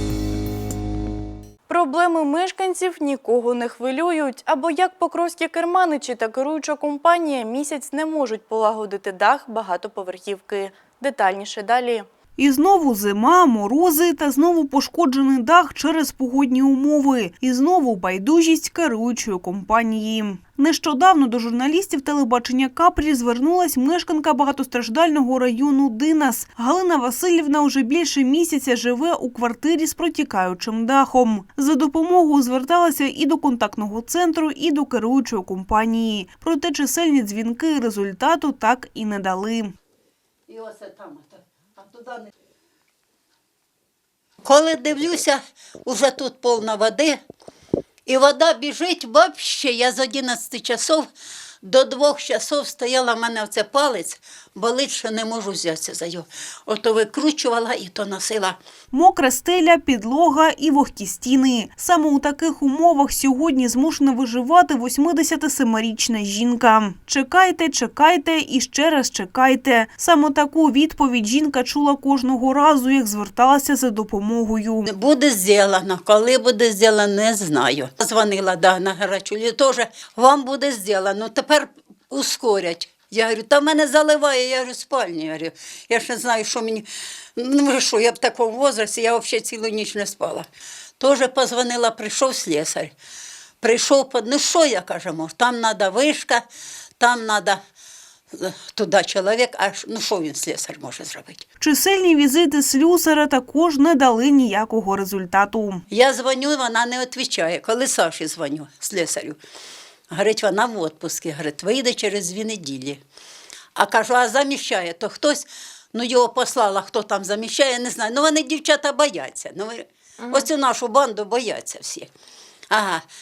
Проблеми мешканців нікого не хвилюють. Або як покровські керманичі та керуюча компанія місяць не можуть полагодити дах багатоповерхівки. Детальніше далі. І знову зима, морози та знову пошкоджений дах через погодні умови. І знову байдужість керуючої компанії. Нещодавно до журналістів телебачення Капрі звернулась мешканка багатостраждального району Динас. Галина Васильівна уже більше місяця живе у квартирі з протікаючим дахом. За допомогою зверталася і до контактного центру, і до керуючої компанії. Проте чисельні дзвінки результату так і не дали. І оце там, Коли дивлюся, уже тут повна води, і вода біжить взагалі. Я з 11 часов до 2 часов стояла в мене оце палець, болить, що не можу взятися за його. Ото викручувала і то носила. Мокра стеля, підлога і вогкі стіни. Саме у таких умовах сьогодні змушена виживати 87-річна жінка. Чекайте, чекайте і ще раз чекайте. Саме таку відповідь жінка чула кожного разу, як зверталася за допомогою. Буде зроблено. Коли буде зроблено, не знаю. Дзвонила да, на гарячу теж вам буде зроблено. Тепер ускорять. Я говорю, та мене заливає, я говорю, спальні. Я, говорю, я ж не знаю, що мені. Ну що, я в такому возрасті, я взагалі цілу ніч не спала. Теж позвонила, прийшов слесар. Прийшов, ну що я кажу, мов, там треба вишка, там треба туди чоловік, а ну що він слесар може зробити? Чисельні візити слюсара також не дали ніякого результату. Я дзвоню, вона не відповідає. Коли Саші дзвоню, слесарю, говорить, вона в відпустці, говорить, вийде через дві неділі. А кажу, а заміщає, то хтось, ну його послала, хто там заміщає, не знаю. Ну вони дівчата бояться. Ну, ви- цю нашу банду бояться всі. Ага.